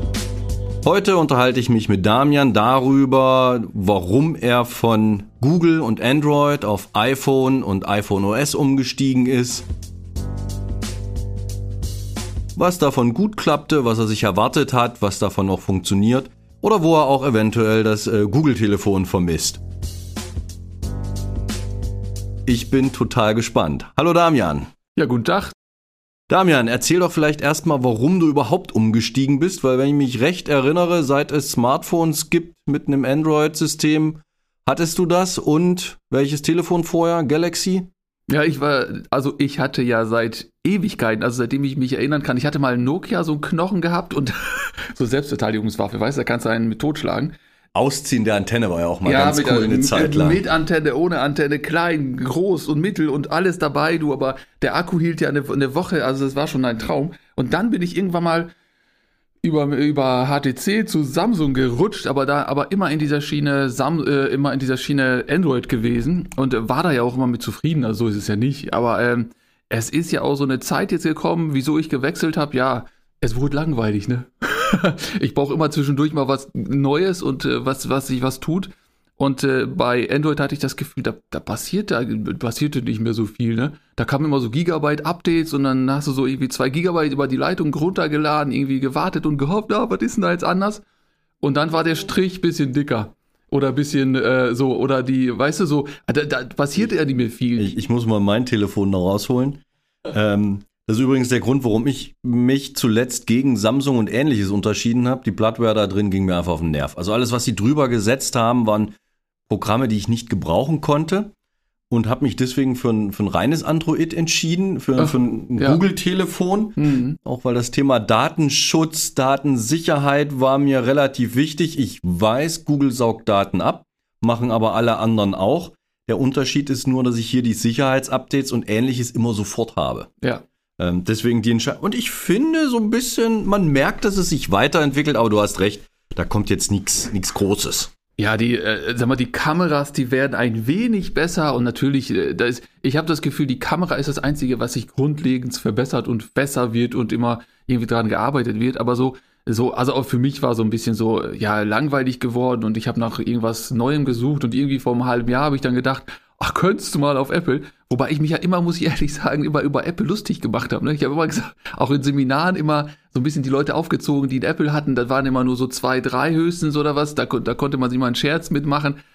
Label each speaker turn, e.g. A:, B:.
A: Heute unterhalte ich mich mit Damian darüber, warum er von Google und Android auf iPhone und iPhone OS umgestiegen ist, was davon gut klappte, was er sich erwartet hat, was davon noch funktioniert oder wo er auch eventuell das äh, Google-Telefon vermisst. Ich bin total gespannt. Hallo Damian.
B: Ja, guten Tag.
A: Damian, erzähl doch vielleicht erstmal, warum du überhaupt umgestiegen bist, weil wenn ich mich recht erinnere, seit es Smartphones gibt mit einem Android-System, hattest du das und welches Telefon vorher? Galaxy?
B: Ja, ich war, also ich hatte ja seit Ewigkeiten, also seitdem ich mich erinnern kann, ich hatte mal Nokia so einen Knochen gehabt und so Selbstverteidigungswaffe, weißt du, da kannst du einen mit totschlagen.
A: Ausziehen der Antenne war ja auch mal ja, ganz cool eine Zeit lang.
B: Mit Antenne, ohne Antenne, klein, groß und mittel und alles dabei, du, aber der Akku hielt ja eine, eine Woche, also das war schon ein Traum. Und dann bin ich irgendwann mal über, über HTC zu Samsung gerutscht, aber da, aber immer in dieser Schiene, Sam, äh, immer in dieser Schiene Android gewesen und äh, war da ja auch immer mit zufrieden, also so ist es ja nicht. Aber ähm, es ist ja auch so eine Zeit jetzt gekommen, wieso ich gewechselt habe, ja, es wurde langweilig, ne? ich brauche immer zwischendurch mal was Neues und äh, was, was sich was tut. Und äh, bei Android hatte ich das Gefühl, da, da passiert da passierte nicht mehr so viel, ne? Da kamen immer so Gigabyte-Updates und dann hast du so irgendwie zwei Gigabyte über die Leitung runtergeladen, irgendwie gewartet und gehofft, ah, was ist denn da jetzt anders? Und dann war der Strich bisschen dicker. Oder bisschen äh, so, oder die, weißt du, so, da, da passierte ja nicht mehr viel.
A: Ich, ich muss mal mein Telefon noch rausholen. Ähm, das ist übrigens der Grund, warum ich mich zuletzt gegen Samsung und ähnliches unterschieden habe. Die Bloodware da drin ging mir einfach auf den Nerv. Also alles, was sie drüber gesetzt haben, waren Programme, die ich nicht gebrauchen konnte und habe mich deswegen für ein, für ein reines Android entschieden, für, Ach, für ein ja. Google-Telefon. Mhm. Auch weil das Thema Datenschutz, Datensicherheit war mir relativ wichtig. Ich weiß, Google saugt Daten ab, machen aber alle anderen auch. Der Unterschied ist nur, dass ich hier die Sicherheitsupdates und ähnliches immer sofort habe.
B: Ja.
A: Ähm, deswegen die Entscheidung. Und ich finde so ein bisschen, man merkt, dass es sich weiterentwickelt, aber du hast recht, da kommt jetzt nichts Großes.
B: Ja, die, äh, sag mal, die Kameras, die werden ein wenig besser und natürlich, äh, da ist, ich habe das Gefühl, die Kamera ist das Einzige, was sich grundlegend verbessert und besser wird und immer irgendwie dran gearbeitet wird. Aber so, so, also auch für mich war so ein bisschen so, ja, langweilig geworden und ich habe nach irgendwas Neuem gesucht und irgendwie vor einem halben Jahr habe ich dann gedacht, ach, könntest du mal auf Apple? Wobei ich mich ja immer, muss ich ehrlich sagen, immer über Apple lustig gemacht habe. Ne? Ich habe immer gesagt, auch in Seminaren immer so ein bisschen die Leute aufgezogen, die Apple hatten. Das waren immer nur so zwei, drei höchstens oder was. Da, da konnte man sich mal einen Scherz mitmachen.